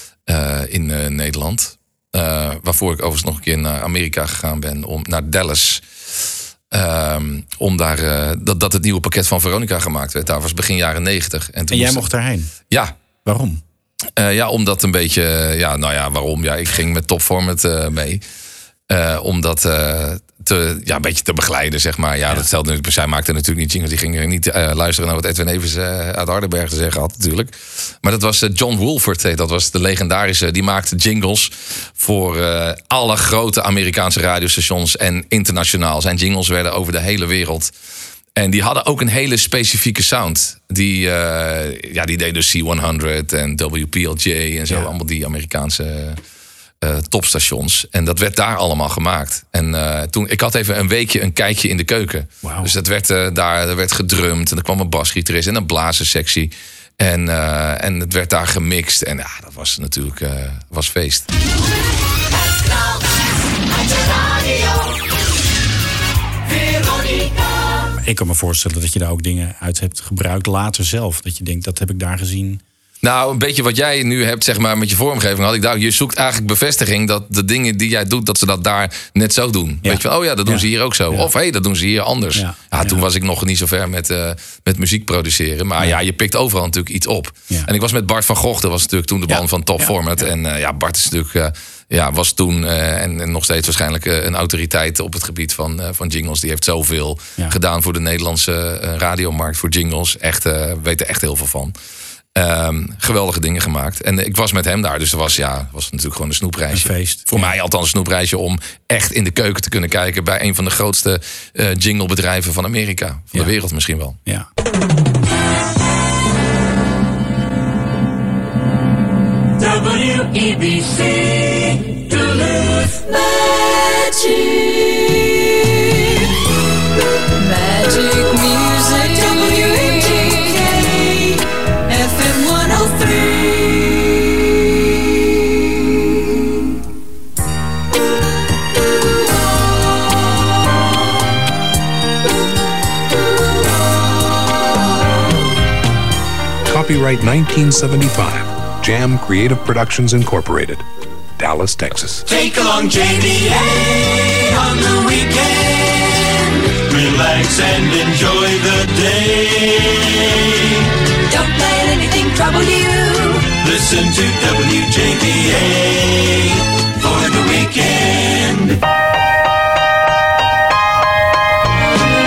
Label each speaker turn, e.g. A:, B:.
A: eh, in eh, Nederland. Waarvoor ik overigens nog een keer naar Amerika gegaan ben, om, naar Dallas. Ehm, om daar, eh, dat, dat het nieuwe pakket van Veronica gemaakt werd. Daar was begin jaren negentig. En, toen
B: En jij mocht daarheen.
A: Ja,
B: Waarom?
A: eh, ja, omdat een beetje, ja, nou ja, waarom? Ja, ik ging met Top Format eh, mee. Om dat eh, te, ja, een beetje te begeleiden, zeg maar. Ja, dat stelde natuurlijk, zij maakte natuurlijk niet jingles. Die gingen niet eh, luisteren naar wat Edwin Evers eh, uit Hardenberg te zeggen had, natuurlijk. Maar dat was eh, John Woolford, eh, dat was de legendarische. Die maakte jingles voor eh, alle grote Amerikaanse radiostations en internationaal. Zijn jingles werden over de hele wereld. En die hadden ook een hele specifieke sound. Die, eh, ja, die deden dus C100 en WPLJ en zo.
B: Ja.
A: Allemaal die Amerikaanse eh, topstations. En dat werd daar allemaal gemaakt. En eh, toen, ik had even een weekje een kijkje in de keuken. Dus dat werd, eh, daar er werd gedrumd. En er kwam een basgitarist en een blazerssectie. En, en het werd daar gemixt. En ja, dat was natuurlijk was feest.
B: Ik kan me voorstellen dat je daar ook dingen uit hebt gebruikt later zelf. Dat je denkt, dat heb ik daar gezien.
A: Nou, een beetje wat jij nu hebt, zeg maar, met je vormgeving. Had ik daar, je zoekt eigenlijk bevestiging dat de dingen die jij doet, dat ze dat daar net zo doen.
B: Ja.
A: Weet je wel, oh ja, dat doen
B: Ja.
A: ze hier ook zo.
B: Ja.
A: Of hé, hey, dat doen ze hier anders.
B: Ja.
A: Toen was ik nog niet zo ver met, eh, met muziek produceren. Maar ja. je pikt overal natuurlijk iets op. En ik was met Bart van Gogh, dat was natuurlijk toen de man van Top. Format. En eh, ja, Bart is natuurlijk, eh, ja, was toen en, en nog steeds waarschijnlijk een autoriteit op het gebied van, van jingles. Die heeft zoveel
B: Ja.
A: gedaan voor de Nederlandse radiomarkt, voor jingles. Echt, weet er echt heel veel van. Ehm, geweldige dingen gemaakt. En ik was met hem daar, dus dat was, ja, was natuurlijk gewoon een snoepreisje.
B: Een feest.
A: Voor mij althans een snoepreisje om echt in de keuken te kunnen kijken bij een van de grootste eh, jinglebedrijven van Amerika. Van
B: Ja.
A: de wereld misschien wel.
B: Ja.
C: WEBC Duluth Magic Magic Music
D: Copyright 1975. Jam Creative Productions Incorporated. Dallas, Texas.
E: Take along JDA on the weekend. Relax and enjoy the day.
C: Anything trouble you
E: Listen to WJBA for the weekend.